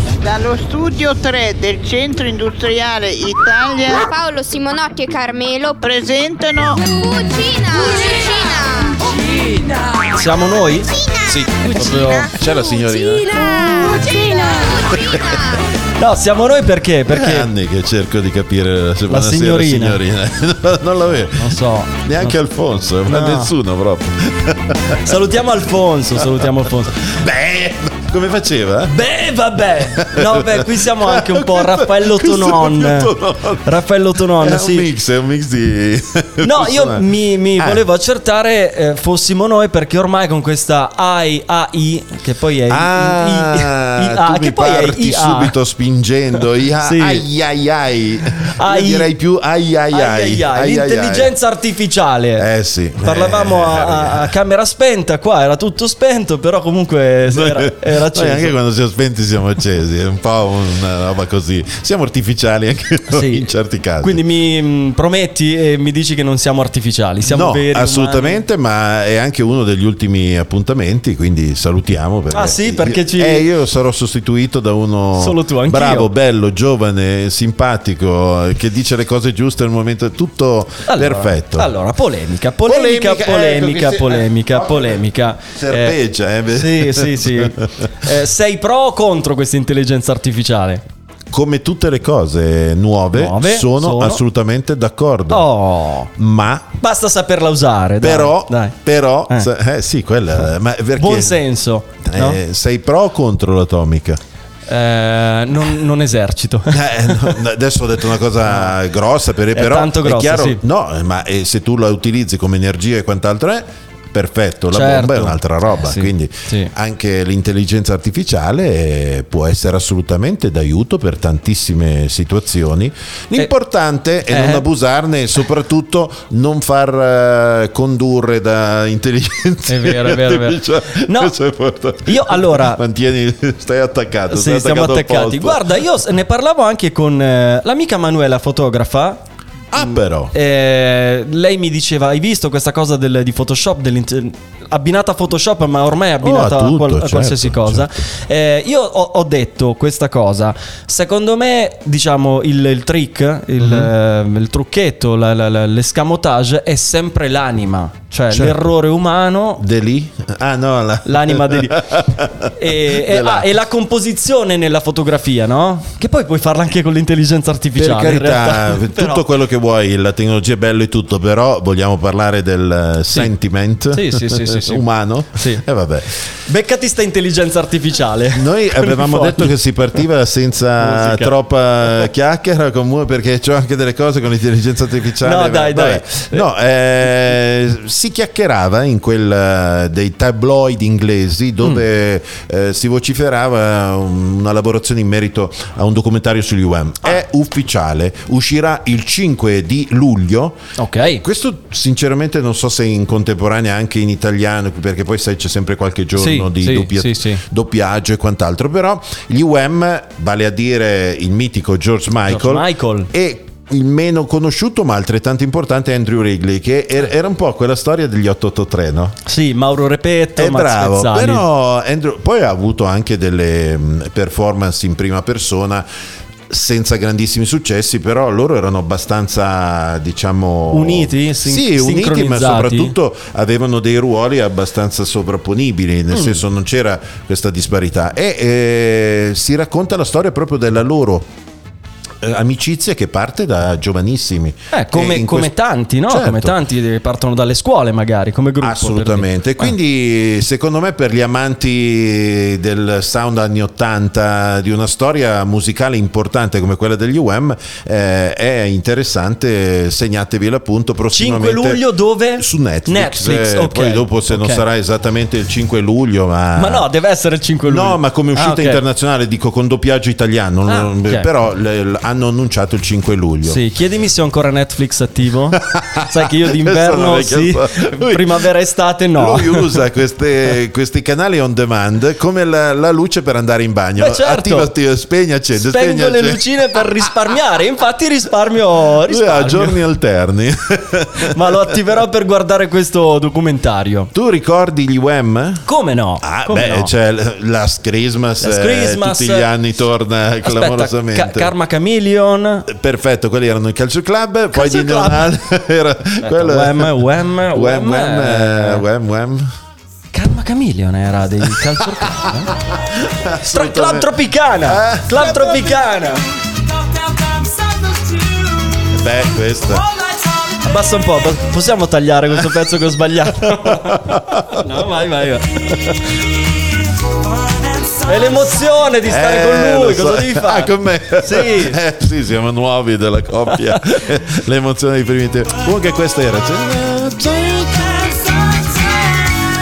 Dallo studio 3 del Centro Industriale Italia Paolo Simonotti e Carmelo presentano Cucina Cucina Siamo noi? Sì, proprio- C'è la signorina? No, siamo noi perché? Perché Perché anni che cerco di capire se La buonasera, signorina. signorina. non la vedo. non so. Neanche Alfonso, ma No. nessuno proprio. Salutiamo Alfonso, salutiamo Alfonso. Beh, come faceva? Beh, vabbè. No, beh, qui siamo anche un po' Raffaello Questo è proprio Tonon. Tonon. Raffaello è Tonon, un sì. mix, è un mix di No, io personaggi. mi, mi Ah, volevo accertare eh, fossimo noi perché ormai con questa AI, AI che poi è I- I- I- Ah, IA, tu mi che poi è parti IA. subito spingendo. Ia, Sì. Ai ai ai. Ai- Io direi più ai ai Ai, ai, ai. ai, Ai, ai, ai. l'intelligenza artificiale. Eh sì. Parlavamo a- a, a Eh. camera spenta, qua era tutto spento, però comunque era, era acceso. Noi anche quando siamo spenti siamo accesi, è un po' una roba così. Siamo artificiali anche noi Ah, Sì. in certi casi. Quindi mi mh, prometti e mi dici che non siamo artificiali, siamo no, veri. umani. assolutamente, ma è anche uno degli ultimi appuntamenti, quindi salutiamo. Perché Ah, sì, perché ci- Eh, io sarò sostituito da uno Solo tu, anch'io. bravo, bello, giovane, simpatico, eh, che dice le cose giuste al momento, tutto Allora, perfetto. Allora, polemica, polemica, Polemica, polemica, ecco che si- polemica, eh, polemica. serpeggia, eh, beh. Sì, sì, sì. Eh, sei pro o contro questa intelligenza artificiale? Come tutte le cose nuove, Nuove, sono, sono- assolutamente d'accordo. Oh, Ma basta saperla usare. dai, Però, dai. però Eh. sa- eh, sì, quella. Ma perché, buon senso. Eh, no? Sei pro o contro l'atomica? Eh, non, non esercito. Eh, no, no, adesso ho detto una cosa grossa, per, però tanto grossa, chiaro, sì. no, eh, ma eh, se tu la utilizzi come energia e quant'altro è. Perfetto, la Certo. bomba è un'altra roba, Eh, sì, quindi sì. anche l'intelligenza artificiale eh, può essere assolutamente d'aiuto per tantissime situazioni. L'importante è non eh. abusarne e soprattutto non far eh, condurre da intelligenza È vero, è vero, è vero. artificiale. No, Questo è importante. io allora- Mantieni, stai attaccato. Sì, stai siamo attaccato al attaccati. posto. Guarda, io s- ne parlavo anche con eh, l'amica Manuela, fotografa. Ah, però. Eh, lei mi diceva: Hai visto questa cosa del- di Photoshop? dell'int- abbinata a Photoshop, ma ormai è abbinata Oh, a tutto, a, qual- a certo, qualsiasi cosa. Eh, io ho, ho detto questa cosa. Secondo me, diciamo, il, il trick, il, Mhm. eh, il trucchetto, la- la- la- l'escamotage è sempre l'anima, cioè Certo. l'errore umano. De lì? Ah, no. la- L'anima di e, e- Della- ah, e la composizione nella fotografia, no? Che poi puoi farla anche con l'intelligenza Per artificiale. in carità, realtà. tutto Però- quello che vuoi, la tecnologia è bella e tutto, però vogliamo parlare del eh, sentiment Sì, sì, sì, sì, sì. umano? Sì. E vabbè. Beccati sta intelligenza artificiale. Noi Con i avevamo fogli. detto che si partiva senza Musica. troppa chiacchiera comunque perché c'ho anche delle cose con l'intelligenza artificiale. No, dai, Vabbè. dai. No, eh, si chiacchierava in quel eh, dei tabloid inglesi Mm. dove eh, si vociferava una lavorazione in merito a un documentario sugli UM. Ah. È ufficiale, uscirà il 5 di luglio. Ok. Questo sinceramente non so se in contemporanea anche in italiano, perché poi sai c'è sempre qualche giorno Sì, di sì, doppia- sì, sì. doppiaggio e quant'altro, però gli UM, vale a dire il mitico George Michael, Michael. e il meno conosciuto ma altrettanto importante Andrew Wrigley, che er- era un po' quella storia degli 883, no? Sì, Mauro Repetto, È Max bravo, Pezzali. però Andrew- poi ha avuto anche delle mh, performance in prima persona senza grandissimi successi, però loro erano abbastanza, diciamo, Uniti, sin- sì, uniti, ma sincronizzati. soprattutto avevano dei ruoli abbastanza sovrapponibili, Mm. nel senso non c'era questa disparità e eh, si racconta la storia proprio della loro eh, amicizia che parte da giovanissimi. Eh, come, E in come quest- tanti, no? Certo. Come tanti che partono dalle scuole, magari, come gruppo. per dire. Eh. Assolutamente. Ah. Quindi, secondo me, per gli amanti del sound anni 80, di una storia musicale importante come quella degli UM, eh, è interessante. Segnatevi l'appunto. 5 Prossimamente luglio dove? su Netflix. Netflix, Eh, ok. Poi dopo, se non Ok. sarà esattamente il 5 luglio, ma. Ma no, deve essere il 5 luglio. No, ma come uscita Ah, ok. internazionale dico con doppiaggio italiano, Ah, non- ok. però le- l- hanno annunciato il 5 luglio. Sì, chiedimi se ho ancora Netflix attivo. Sai che io d'inverno Questa è sì, una vecchia storia. Lui- primavera estate no. Lui usa queste- questi canali on demand come la, la luce per andare in bagno. Beh, certo. Attiva, attiva, spegne, accende. spegne, Spengo le accende. lucine per risparmiare, infatti risparmio, Lui ha risparmio. ah. giorni alterni. ma lo attiverò per guardare questo documentario. tu ricordi gli Wham? Come no? Ah, Come beh, no? c'è l- Last Christmas, Last eh, Christmas. tutti gli anni torna Aspetta, clamorosamente. Ca- Karma Chameleon, Perfetto, quelli erano il Calcio Club, poi Calcio di Club. Leonardo era quello- Wham, Wham, Wham, Wham, Wham, eh. eh, Wham, Wham. Karma Chameleon era dei Calcio Club. eh? Tra- Club Tropicana, Eh. Club Tropicana. Beh, questa. Abbassa un po', po- possiamo tagliare questo pezzo che ho sbagliato? no, vai, vai, vai. È l'emozione di stare Eh, con lui, lo cosa so. devi Ah, fare? con me. Sì. Eh, sì, siamo nuovi della coppia. L'emozione dei primi tempi. Comunque questa era.